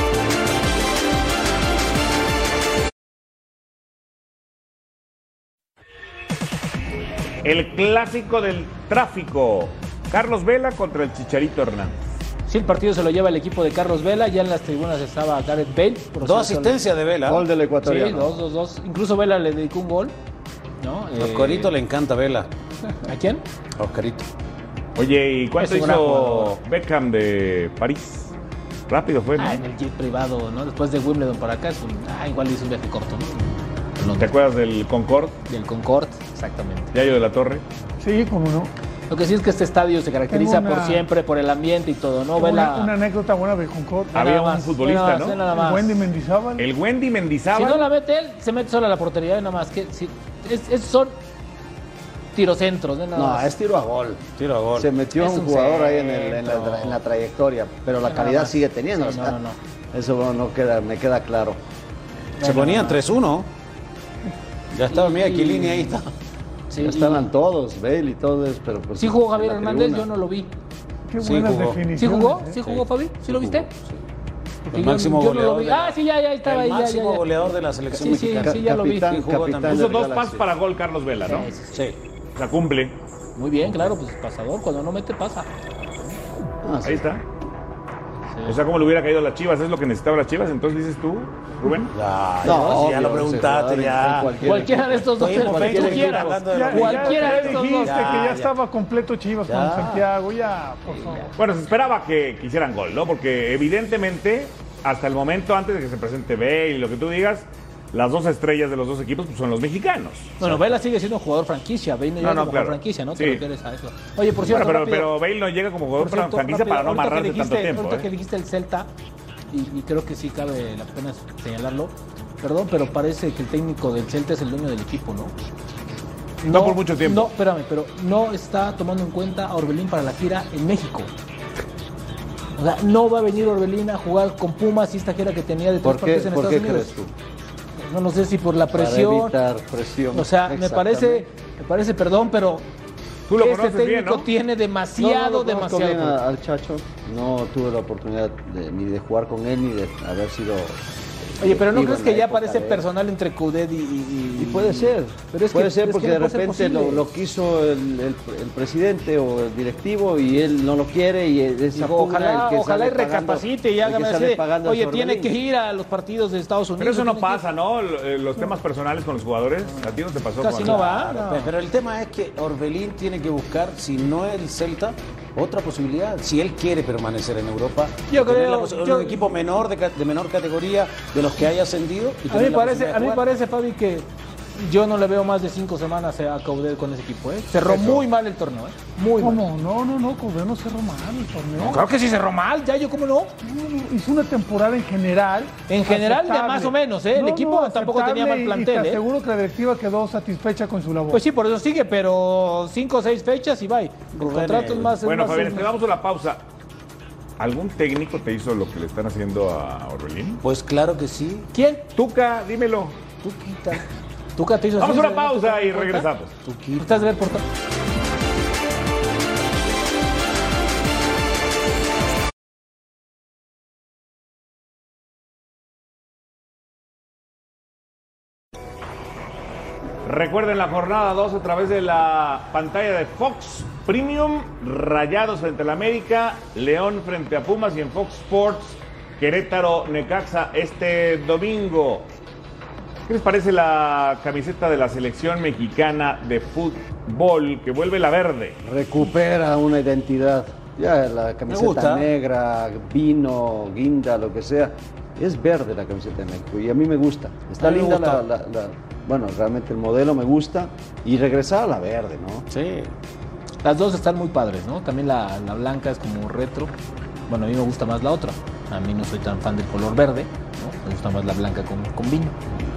El clásico del tráfico. Carlos Vela contra el Chicharito Hernández. Sí, el partido se lo lleva el equipo de Carlos Vela. Ya en las tribunas estaba Gareth Bale. Por cierto, asistencias le- de Vela. Gol del ecuatoriano. Sí, dos, dos, dos. Incluso Vela le dedicó un gol. ¿no? A Eh, Oscarito le encanta Vela. ¿A quién? A Oscarito. Oye, ¿y cuánto Es un gran hizo jugador. Beckham de París? Rápido fue, ¿no? Ah, en el jet privado, ¿no? Después de Wimbledon para acá, es un- ah, igual hizo un viaje corto, ¿no? ¿Te acuerdas del Concorde? Del Concorde, exactamente. Yayo de la Torre. Sí, como no. Lo que sí es que este estadio se caracteriza Tengo una- por siempre, por el ambiente y todo, ¿no? Vela. Una, una anécdota buena de Concord. Había Nada un más, futbolista, nada más, ¿no? nada más. El Wendy Mendizábal. El Wendy Ah, Si Mendizábal. no la mete él, se mete sola a la portería, y nada más. Que, si, es, es- son tirocentros, ¿eh? Nada No, más. es tiro a gol. Tiro a gol. Se metió Es un un jugador ahí en, el- en la, centro. tra- en la trayectoria, pero la Nada calidad más. sigue teniendo. Sí, o sea, no, no, Eso no queda, me queda claro. Se ponían 3-1. Ya estaba, mira, Y- Quilini ahí está. Sí, Ya estaban todos, Bale y todos, pero pues. Sí jugó Javier en la Hernández, tribuna. yo no lo vi. Qué Sí buenas jugó. definiciones, ¿Sí jugó? ¿eh? ¿Sí jugó, Sí. Fabi? ¿Sí, lo viste? Porque El yo- máximo yo no lo goleador. vi. de la- Ah, sí, ya, ya estaba ahí. El ya, máximo ya, ya. goleador de la selección Sí, sí, mexicana. sí, ya lo vi. Capitán- Que jugó capitán también. Puso dos pases para gol Carlos Vela, ¿no? Sí, sí, Sí. O sea, cumple. Muy bien, claro, pues pasador, cuando no mete pasa. Ahí está. O sea, ¿cómo le hubiera caído a las chivas? ¿Es lo que necesitaba las chivas? Entonces dices tú, Rubén. Ya, No, ya, ya lo obvio, preguntaste, se ya. va a dar en Ah, Cualquiera de estos dos, Oye, el por que tú Facebook, quieras. hablando de Ya- lo- Cualquiera ya de estos dijiste dos. que ya, Ya, ya. estaba completo Chivas Ya. con Santiago, ya, por favor. Bueno, se esperaba que, que hicieran gol, ¿no? Porque evidentemente, hasta el momento, antes de que se presente Bale y lo que tú digas, las dos estrellas de los dos equipos pues, son los mexicanos. Bueno, Vela sigue siendo un jugador franquicia, Bale no llega no, como claro. franquicia, ¿no? Sí. Te refieres a eso. Oye, por cierto, Bueno, pero, rápido, pero Bale no llega como jugador por cierto, franquicia para no rápido, ahorita amarrarse que tanto dijiste- tiempo. Ahorita ¿eh? que dijiste el Celta, y, y creo que sí cabe la pena señalarlo, perdón, pero parece que el técnico del Celta es el dueño del equipo, ¿no? No por mucho tiempo. No, espérame, pero no está tomando en cuenta a Orbelín para la gira en México. O sea, no va a venir Orbelín a jugar con Pumas esta gira que tenía de tres ¿Por qué, partidos en por qué Estados Unidos. crees tú? No, no sé si por la Para presión. evitar presión. O sea, me Exactamente. parece, me parece, perdón, pero Tú lo este conoces técnico bien, ¿no? tiene demasiado, No, no lo conozco demasiado. bien a- al Chacho, no tuve la oportunidad de- ni de jugar con él ni de haber sido. eh, Oye, pero ¿no directivo crees en que la ya época parece de él? personal entre Cudet y, y- y- Puede ser, Pero es que- puede es ser que porque no de puede ser repente lo, posible. lo quiso el, el- el presidente o el directivo y él no lo quiere y es esa Digo, pugna ojalá, el que ojalá y sale pagando- recapacite y el haga que así sale de, pagando a Oye, su tiene que Orbelín". ir a los partidos de Estados Unidos. Pero eso no tiene que ir". pasa, ¿no? L- eh, Los temas personales con los jugadores. A ti no te pasó. Juan? Claro, pe- Pero el tema es que Orbelín tiene que buscar, si no el Celta, otra posibilidad. Si él quiere permanecer en Europa, Yo de tener creo- la posi- yo- un equipo menor de, ca- de menor categoría de los que haya ascendido. y A mí tener me la parece, posibilidad a de mí me jugar. parece, Fabi, que yo no le veo más de cinco semanas a Caudet con ese equipo. ¿eh? Cerró Eso. muy mal el torneo. ¿eh? Muy ¿Cómo? No, no, no, Cordero no cerró mal el torneo. No, claro que sí cerró mal, ya yo, ¿cómo no? Hizo una temporada en general. En general, de aceptable. más o menos, ¿eh? El equipo tampoco tenía aceptable mal y- plantel, Y ¿eh? te aseguro que la directiva quedó satisfecha con su labor. Pues sí, por eso sigue, pero cinco o seis fechas y bye. Los contratos más. Bueno, más- Fabián, te damos una pausa. ¿Algún técnico te hizo lo que le están haciendo a Orbelín? Pues claro que sí. ¿Quién? Tuca, dímelo. Tuquita. Tuca te hizo Vamos a así, una ¿no? pausa y ¿Tuca? regresamos. Estás de ver por Recuerden la jornada 2 a través de la pantalla de Fox Premium, Rayados frente al América, León frente a Pumas y en Fox Sports, Querétaro Necaxa este domingo. ¿Qué les parece la camiseta de la selección mexicana de fútbol que vuelve la verde? Recupera una identidad. Ya la gusta. camiseta negra, vino, guinda, lo que sea. Es verde la camiseta de México y a mí me gusta. Está A mí me linda la, gusta. la- la- Bueno, realmente el modelo me gusta y regresar a la verde, ¿no? Sí. Las dos están muy padres, ¿no? También la, la blanca es como retro. Bueno, a mí me gusta más la otra. A mí no soy tan fan del color verde, ¿no? Me gusta más la blanca con, con vino.